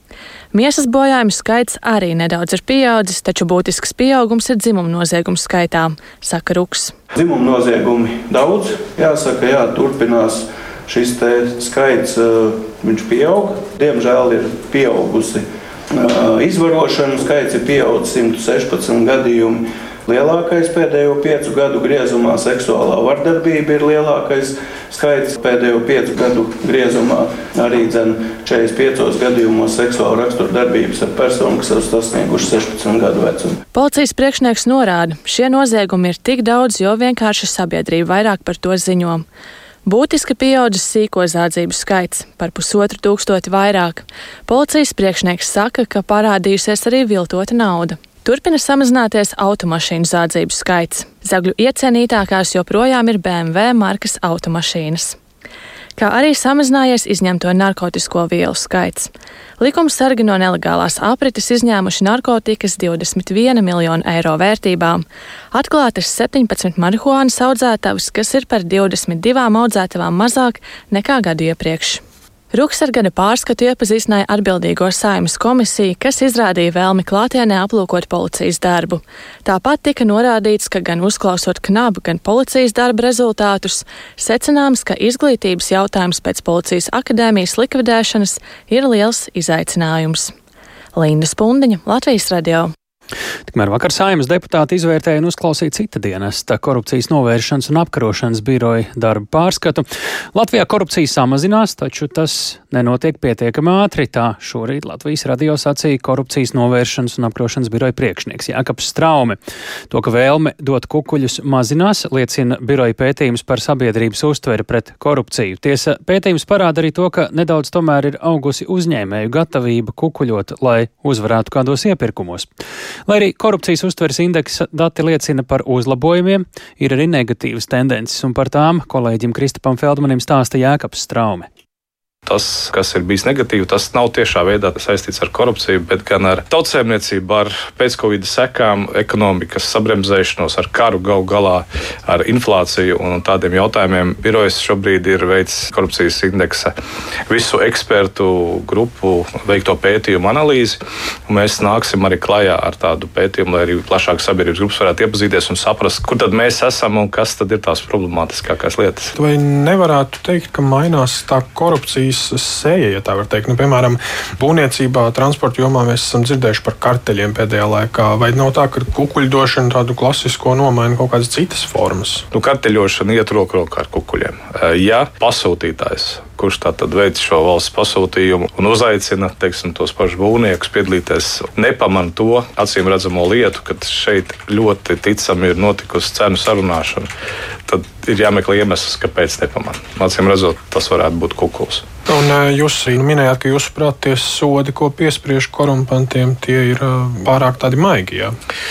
Miesas bojājumu skaits arī nedaudz ir pieaudzis, taču būtisks pieaugums ir dzimuma noziegumu skaitā, saka Ruks. Dzimuma noziegumi daudz, jāsaka, jā, turpinās šis skaits, viņš pieaug. Diemžēl ir pieaugusi izvarošana, skaits ir pieaudzis 116 gadījumi. Lielākais pēdējo piecu gadu griezumā seksuālā vardarbība ir lielākais skaits pēdējo piecu gadu griezumā. Arī dzen, 45 gadījumos seksuāla rakstura darbības ar personu, kas ir sasnieguši 16 gadu vecumu. Policijas priekšnieks norāda, šie noziegumi ir tik daudz, jo vienkārši sabiedrība vairāk par to ziņo. Būtiski pieaudzis sīko zādzību skaits - par pusotru tūkstoti vairāk. Policijas priekšnieks saka, ka parādījusies arī viltota nauda. Turpina samazināties automašīnu zādzību skaits. Zagļu iecienītākās joprojām ir BMW markas automašīnas. Kā arī samazinājies izņemto narkotisko vielu skaits. Likums sargi no nelegālās aprites izņēmuši narkotikas 21 miljonu eiro vērtībā. Atklātas 17 marihuānas audzētavas, kas ir par 22 audzētavām mazāk nekā gadu iepriekš. Ruksargana pārskatu iepazīstināja atbildīgo saimas komisiju, kas izrādīja vēlmi klātienē aplūkot policijas darbu. Tāpat tika norādīts, ka gan uzklausot knabu, gan policijas darba rezultātus, secināms, ka izglītības jautājums pēc policijas akadēmijas likvidēšanas ir liels izaicinājums. Linda Spundiņa, Latvijas radio. Tikmēr vakar saimnes deputāti izvērtēja un uzklausīja cita dienesta korupcijas novēršanas un apkarošanas biroja darba pārskatu. Latvijā korupcija samazinās, taču tas nenotiek pietiekami ātri. Tā šorīt Latvijas radio sacīja korupcijas novēršanas un apkarošanas biroja priekšnieks Jākaps Straume. To, ka vēlme dot kukuļus mazinās, liecina biroja pētījums par sabiedrības uztveri pret korupciju. Tiesa pētījums parāda arī to, ka nedaudz tomēr ir augusi uzņēmēju gatavība kukuļot, lai uzvarētu kādos iepirkumos. Lai arī korupcijas uztveres indeksa dati liecina par uzlabojumiem, ir arī negatīvas tendences, un par tām kolēģim Kristapam Feldmanim stāsta Jēkabs Straume. Tas, kas ir bijis negatīvi, tas nav tiešā veidā saistīts ar korupciju, bet gan ar tautsēmniecību, ar pēc-covid sekām, ekonomikas sabremzēšanos, ar karu gal galā, ar inflāciju un tādiem jautājumiem. Birojas šobrīd ir veids korupcijas indeksa visu ekspertu grupu veikto pētījumu analīzi. Mēs nāksim arī klajā ar tādu pētījumu, lai arī plašāk sabiedrības grupas varētu iepazīties un saprast, kur tad mēs esam un kas tad ir tās problemātiskākās lietas. Vai nevarētu teikt, ka mainās tā korupcijas korupcijas sēja, ja tā var teikt. Nu, piemēram, būvniecībā, transporta jomā mēs esam dzirdējuši par karteļiem pēdējā laikā. Vai nav tā, ka kukuļdošana tādu klasisko nomaina kaut kādas citas formas? Nu, karteļošana iet roku rokā ar kukuļiem. Ja pasūtītājs kurš tātad veic šo valsts pasūtījumu un uzaicina teiksim, tos pašus būvniekus piedalīties, nepamanā to acīm redzamo lietu, ka šeit ļoti ticami ir notikusi cenu sarunāšana. Tad ir jāmeklē iemesls, kāpēc nepamanā. Acīm redzot, tas varētu būt kukuls. Un jūs minējāt, ka jūsuprāt tie sodi, ko piespriež korumpantiem, tie ir pārāk tādi maigi. Jā?